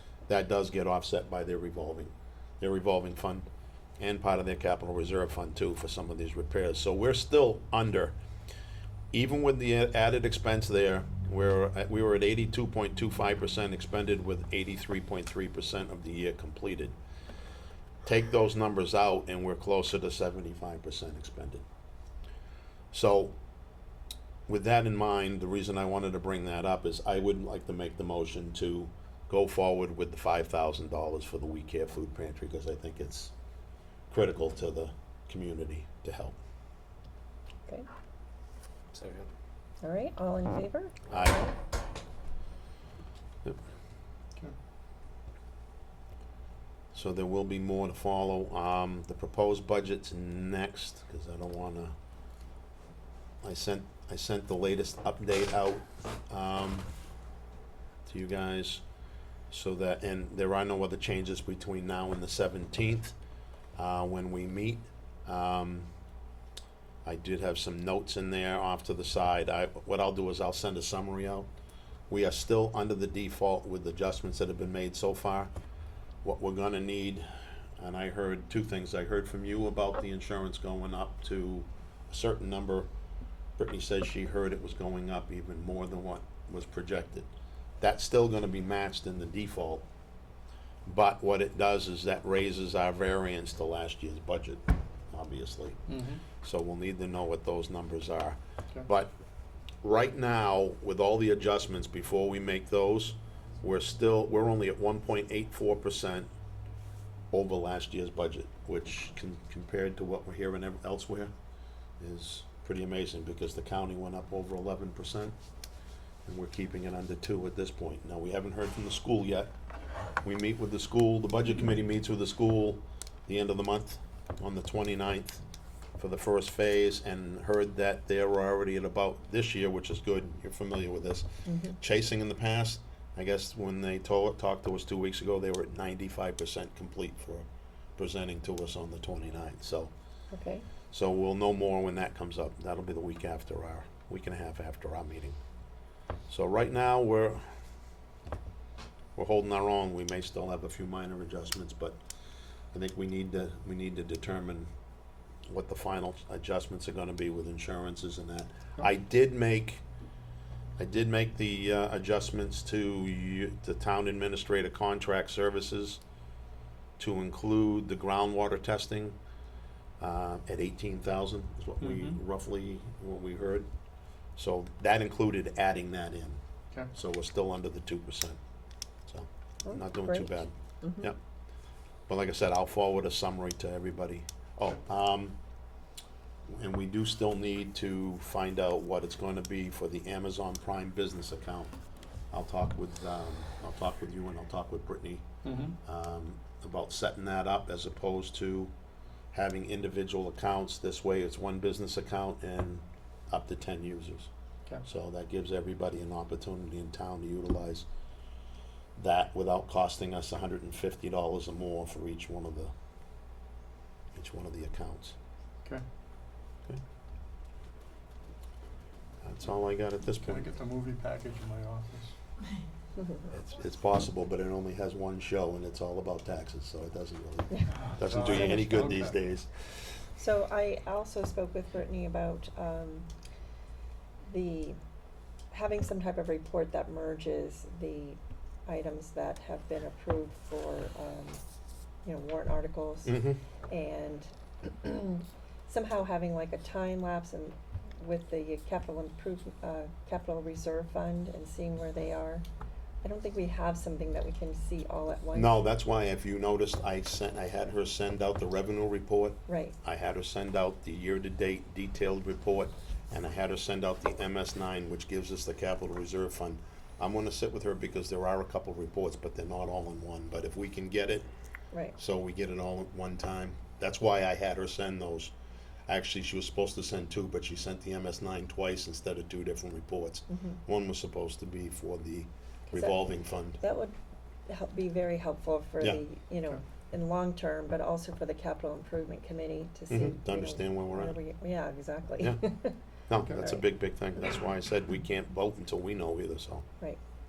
that does get offset by their revolving, their revolving fund and part of their capital reserve fund too for some of these repairs. So we're still under, even with the added expense there, we're, at- we were at eighty-two point two five percent expended with eighty-three point three percent of the year completed. Take those numbers out and we're closer to seventy-five percent expended. So with that in mind, the reason I wanted to bring that up is I would like to make the motion to go forward with the five thousand dollars for the We Care Food Pantry, because I think it's critical to the community to help. Okay, Second. all right, all in favor? Aye. Yep. So there will be more to follow, um, the proposed budget's next, cause I don't wanna, I sent, I sent the latest update out, um, to you guys, so that, and there are no other changes between now and the seventeenth, uh, when we meet, um, I did have some notes in there off to the side. I, what I'll do is I'll send a summary out. We are still under the default with adjustments that have been made so far. What we're gonna need, and I heard two things. I heard from you about the insurance going up to a certain number. Brittany says she heard it was going up even more than what was projected. That's still gonna be matched in the default. But what it does is that raises our variance to last year's budget, obviously so we'll need to know what those numbers are. Okay. But right now, with all the adjustments, before we make those, we're still, we're only at one point eight four percent over last year's budget, which con- compared to what we're hearing ev- elsewhere is pretty amazing, because the county went up over eleven percent, and we're keeping it under two at this point. Now, we haven't heard from the school yet. We meet with the school, the budget committee meets with the school the end of the month, on the 29th for the first phase and heard that they were already at about this year, which is good. You're familiar with this. Chasing in the past, I guess when they told, talked to us two weeks ago, they were at ninety-five percent complete for presenting to us on the 29th. So, Okay, so we'll know more when that comes up. That'll be the week after our, week and a half after our meeting. So right now, we're, we're holding our own. We may still have a few minor adjustments, but I think we need to, we need to determine what the final adjustments are gonna be with insurances and that. I did make, I did make the uh, adjustments to you, the town administrator contract services to include the groundwater testing, uh, at eighteen thousand is what we Mhm. roughly, what we heard. So that included adding that in. Okay. So we're still under the two percent, so Oh, not doing too great. bad. Mhm. Yep. But like I said, I'll forward a summary to everybody. Oh, um, and we do still need to find out what it's gonna be for the Amazon Prime Business account. I'll talk with, um, I'll talk with you and I'll talk with Brittany, Mm-hmm. um, about setting that up as opposed to having individual accounts. This way, it's one business account and up to ten users. Okay. So that gives everybody an opportunity in town to utilize that without costing us hundred and fifty dollars or more for each one of the, each one of the accounts. Okay. That's all I got at this Can I point. get the movie package in my office? It's, it's possible, but it only has one show and it's all about taxes, so it doesn't really, doesn't do you any good these Okay. days. so I also spoke with Brittany about, um, the, having some type of report that merges the items that have been approved for, um, you know, warrant articles. Mm-hmm. and somehow having like a time lapse and with the capital improve, uh, capital reserve fund and seeing where they are. I don't think we have something that we can see all at once. No, that's why if you noticed, I sent, I had her send out the revenue report. Right, I had her send out the year-to-date detailed report, and I had her send out the MS nine, which gives us the capital reserve fund. I'm gonna sit with her because there are a couple reports, but they're not all in one, but if we can get it, right, so we get it all at one time, that's why I had her send those. Actually, she was supposed to send two, but she sent the MS nine twice instead of two different reports. mhm. One was supposed to be for the that- revolving fund. That would help, be very helpful for Yeah. the, you know, Sure. in long term, but also for the capital improvement committee to see. Mhm, to you know, understand where we're at. we- Yeah, exactly. Yeah. No, Okay. that's a big, big thing, that's why I said we can't vote until we know either, so. Right,